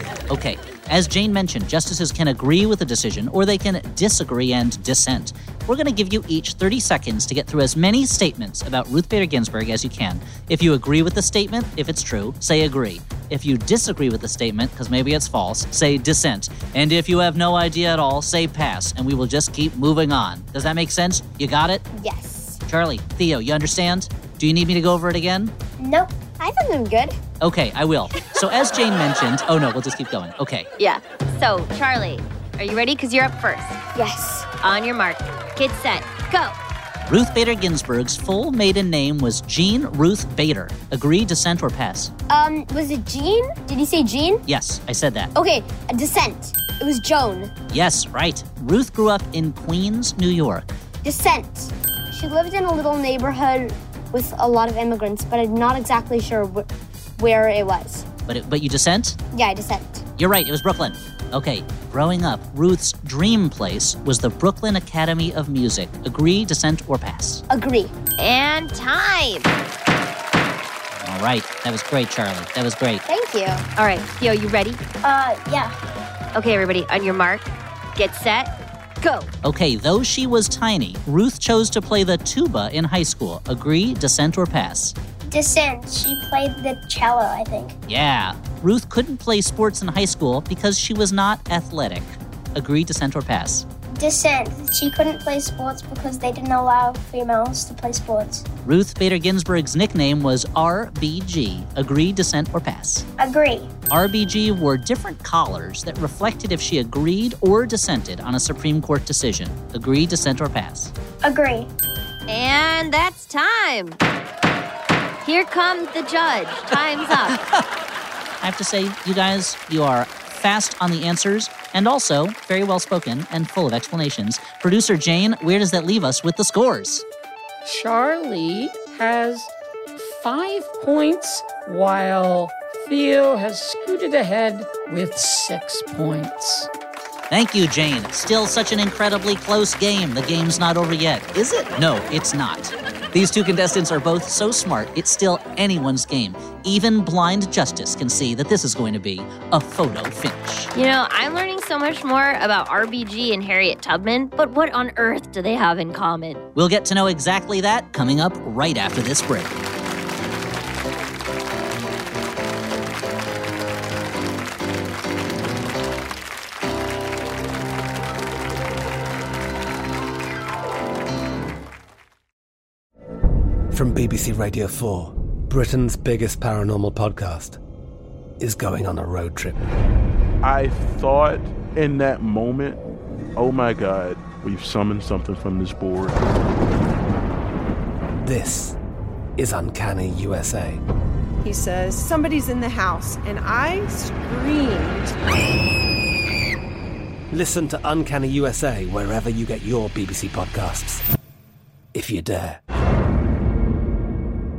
Okay, as Jane mentioned, justices can agree with a decision or they can disagree and dissent. We're going to give you each 30 seconds to get through as many statements about Ruth Bader Ginsburg as you can. If you agree with the statement, if it's true, say agree. If you disagree with the statement, because maybe it's false, say dissent. And if you have no idea at all, say pass, and we will just keep moving on. Does that make sense? You got it? Yes. Charlie, Theo, you understand? Do you need me to go over it again? Nope. I think I'm good. Okay, I will. So, as Jane mentioned, oh no, we'll just keep going. Okay. Yeah. So, Charlie, are you ready? Because you're up first. Yes. On your mark. Get set. Go. Ruth Bader Ginsburg's full maiden name was Jean Ruth Bader. Agree, dissent, or pass? Um, was it Jean? Did you say Jean? Yes, I said that. Okay, a dissent. It was Joan. Yes, right. Ruth grew up in Queens, New York. Dissent. She lived in a little neighborhood with a lot of immigrants, but I'm not exactly sure wh- where it was. But it, but you dissent? Yeah, I dissent. You're right, it was Brooklyn. Okay, growing up, Ruth's dream place was the Brooklyn Academy of Music. Agree, dissent, or pass? Agree. And time. All right, that was great, Charlie. That was great. Thank you. All right, Theo, you ready? Uh, yeah. Okay, everybody, on your mark. Get set. Go. Okay, though she was tiny, Ruth chose to play the tuba in high school. Agree, dissent, or pass? Dissent. She played the cello, I think. Yeah. Ruth couldn't play sports in high school because she was not athletic. Agree, dissent, or pass? Dissent. She couldn't play sports because they didn't allow females to play sports. Ruth Bader Ginsburg's nickname was RBG. Agree, dissent, or pass? Agree. RBG wore different collars that reflected if she agreed or dissented on a Supreme Court decision. Agree, dissent, or pass? Agree. And that's time. Here comes the judge. Time's up. I have to say, you guys, you are fast on the answers and also very well spoken and full of explanations. Producer Jane, where does that leave us with the scores? Charlie has five points, while Theo has scooted ahead with six points. Thank you, Jane. Still such an incredibly close game. The game's not over yet. Is it? No, it's not. These two contestants are both so smart, it's still anyone's game. Even blind justice can see that this is going to be a photo finish. You know, I'm learning so much more about RBG and Harriet Tubman, but what on earth do they have in common? We'll get to know exactly that coming up right after this break. From BBC Radio 4, Britain's biggest paranormal podcast, is going on a road trip. I thought in that moment, oh my God, we've summoned something from this board. This is Uncanny USA. He says, Somebody's in the house, and I screamed. Listen to Uncanny USA wherever you get your BBC podcasts, if you dare.